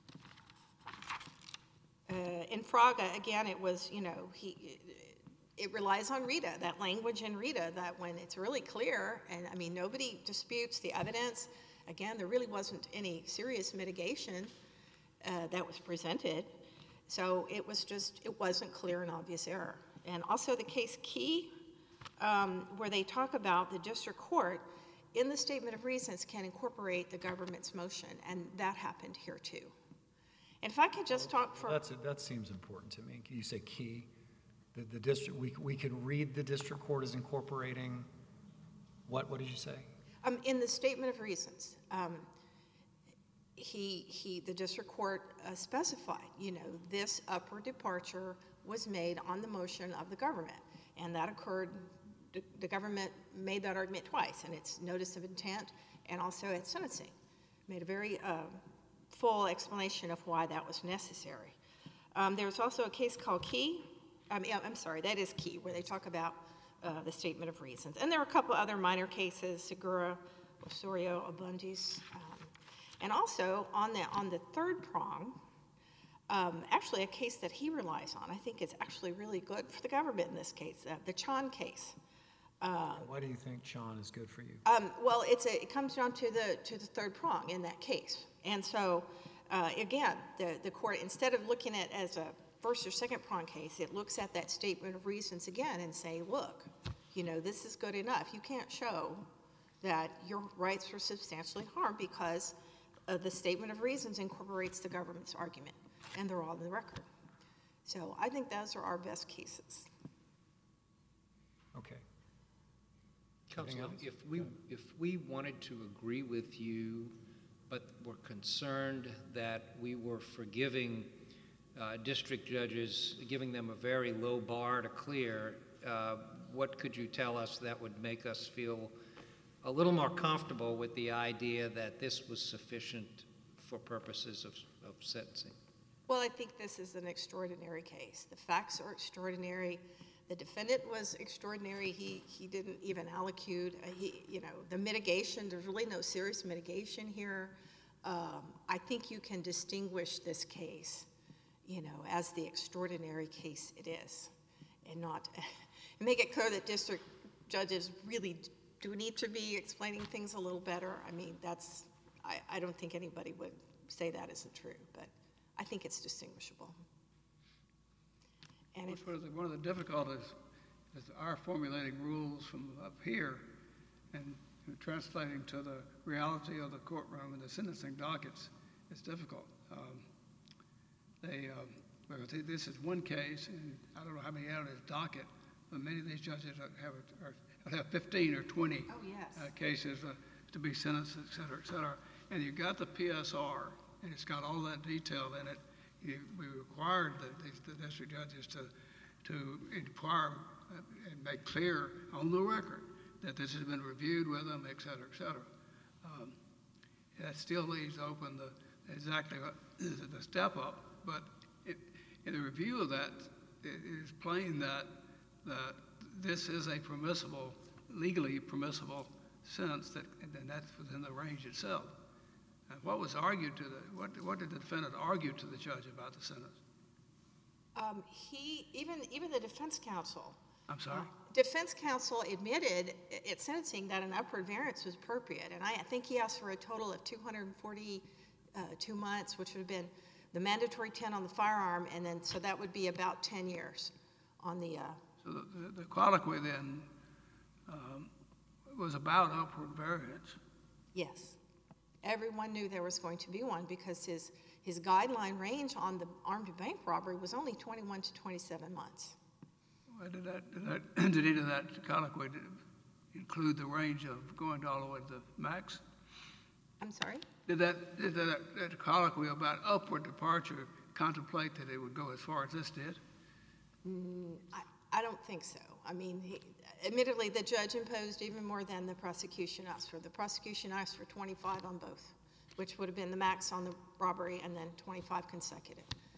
uh, In Fraga, again, it was, you know, he, it relies on Rita, that language in Rita, that when it's really clear, and, I mean, nobody disputes the evidence, again, there really wasn't any serious mitigation uh, that was presented, so it was just, it wasn't clear and obvious error. And also the case Key, um, where they talk about the district court in the statement of reasons can incorporate the government's motion, and that happened here too. And if I could just talk for, That's, that seems important to me. Can You say key, the, the district, we, we could read the district court as incorporating, what, what did you say? um, in the statement of reasons, um, he, he, the district court uh, specified, you know, this upward departure was made on the motion of the government, and that occurred, the, government made that argument twice, and it's notice of intent and also at sentencing. Made a very uh, full explanation of why that was necessary. Um, was also a case called Key, um, yeah, I'm sorry, that is Key, where they talk about uh, the statement of reasons. And there are a couple other minor cases, Segura, Osorio, Abundis. um, And also, on the, on the third prong, um, actually a case that he relies on, I think it's actually really good for the government in this case, uh, the Chon case. Why do you think Chon is good for you? Um, well, it's a, it comes down to the, to the third prong in that case. And so, uh, again, the, the court, instead of looking at it as a first or second prong case, it looks at that statement of reasons again and say, look, you know, this is good enough. You can't show that your rights were substantially harmed because uh, the statement of reasons incorporates the government's argument, and they're all in the record. So I think those are our best cases. Okay. Counsel, if we, if we wanted to agree with you, but were concerned that we were forgiving uh, district judges, giving them a very low bar to clear, uh, what could you tell us that would make us feel a little more comfortable with the idea that this was sufficient for purposes of, of sentencing? Well, I think this is an extraordinary case. The facts are extraordinary. The defendant was extraordinary. He, he didn't even allocute. Uh, He, you know, the mitigation, there's really no serious mitigation here. Um, I think you can distinguish this case, you know, as the extraordinary case it is, and not, and make it clear that district judges really do need to be explaining things a little better. I mean, that's, I, I don't think anybody would say that isn't true, but I think it's distinguishable. And if, One of the, one of the difficulties is our formulating rules from up here and translating to the reality of the courtroom and the sentencing dockets is difficult. Um, They, um, this is one case, and I don't know how many out of this docket, but many of these judges have, are, have fifteen or twenty Oh, yes. uh, cases uh, to be sentenced, et cetera, et cetera. And you've got the PSR, and it's got all that detail in it. We required the, district judges to, to inquire uh, and make clear on the record that this has been reviewed with them, et cetera, et cetera. Um, That still leaves open the, exactly what, the step up, but it, in the review of that, it is plain that, that this is a permissible, legally permissible sentence that, and that's within the range itself. What was argued to the, what, what did the defendant argue to the judge about the sentence? um, he, even, even the defense counsel, I'm sorry? defense counsel admitted at sentencing that an upward variance was appropriate, and I, I think he asked for a total of 242 months, which would have been the mandatory 10 on the firearm, and then, so that would be about 10 years on the, uh, So the, the- the colloquy then, um, was about upward variance. yes. Everyone knew there was going to be one because his, his guideline range on the armed bank robbery was only 21 to 27 months. Why Did that, did that, did any of that colloquy include the range of going all the way to the max? I'm sorry? Did that, did that, that colloquy about upward departure contemplate that it would go as far as this did? Mm, I, I don't think so. I mean, he- admittedly, the judge imposed even more than the prosecution asked for. The prosecution asked for 25 on both, which would have been the max on the robbery and then 25 consecutive.